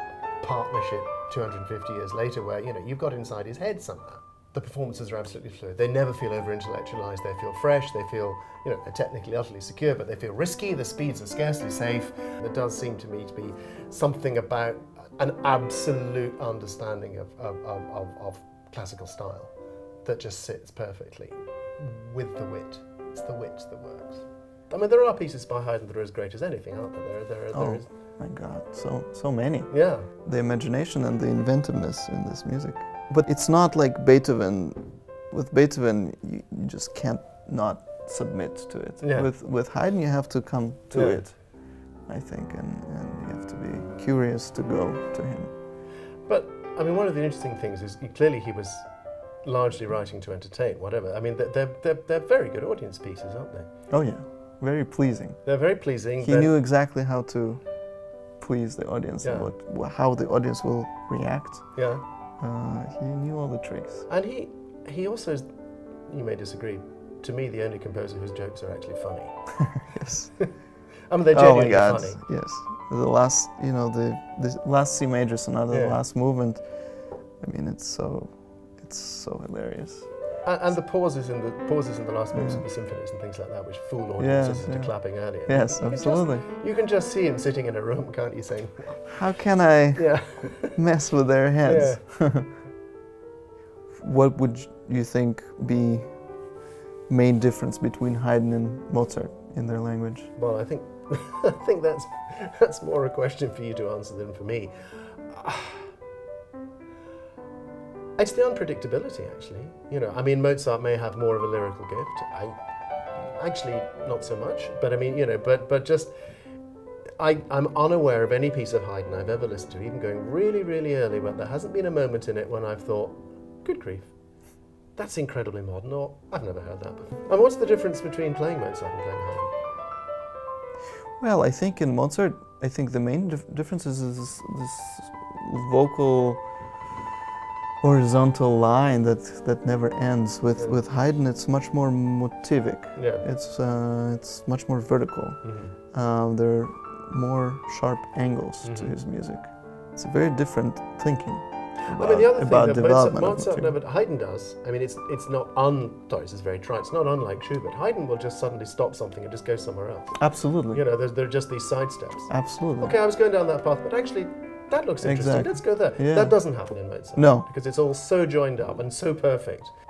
partnership 250 years later where you know you've got inside his head somehow. The performances are absolutely fluid. They never feel over intellectualized they feel fresh. They feel you know they're technically utterly secure but they feel risky. The speeds are scarcely safe. There does seem to me to be something about an absolute understanding of, of, of, of, classical style that just sits perfectly with the wit. It's the wit that works. I mean, there are pieces by Haydn that are as great as anything, aren't there? There, there, there Oh. is, my God, so so many. yeah. The imagination and the inventiveness in this music. But it's not like Beethoven. With Beethoven, you, you just can't not submit to it. Yeah. With with Haydn, you have to come to Yeah. it. I think, and, and you have to be curious to go to him. But I mean, one of the interesting things is clearly he was largely writing to entertain, whatever. I mean, they're, they're, they're very good audience pieces, aren't they? Oh yeah, very pleasing. They're very pleasing. He knew exactly how to please the audience and Yeah. what, wha- how the audience will react. Yeah. Uh, he knew all the tricks. And he, he also, is, you may disagree, to me, the only composer whose jokes are actually funny. Yes. I mean, they're oh my God. funny. Yes. The last, you know, the the last C major sonata, Yeah. the last movement. I mean, it's so, it's so hilarious. And, and the pauses in the pauses in the last movements Yeah. of the symphonies and things like that, which fool audiences into yeah. clapping earlier. Yes, You can just- absolutely. you can just see him sitting in a room, can't you, saying, How can I yeah. mess with their heads? what would you think be main difference between Haydn and Mozart in their language? Well, I think I think that's that's more a question for you to answer than for me. It's the unpredictability, actually. You know, I mean, Mozart may have more of a lyrical gift. I actually not so much, but I mean, you know, but but just. I, I'm unaware of any piece of Haydn I've ever listened to, even going really, really early, but there hasn't been a moment in it when I've thought, good grief, that's incredibly modern, or I've never heard that before. And what's the difference between playing Mozart and playing Haydn? Well, I think in Mozart, I think the main dif- difference is this, this vocal horizontal line that that never ends. With Yeah. with Haydn, it's much more motivic. Yeah. It's uh, it's much more vertical. Mhm. Um, there are more sharp angles to Mhm. his music. It's a very different thinking I about, mean, the other thing about that Mozart, Mozart material. never, Haydn does. I mean, it's it's not un. Sorry, this is very trite. It's not unlike Schubert. Haydn will just suddenly stop something and just go somewhere else. Absolutely, You know, there's, there are just these side steps. absolutely. Okay, I was going down that path, but actually, that looks interesting. Exactly. Let's go there. Yeah. That doesn't happen in Mozart. No. because it's all so joined up and so perfect.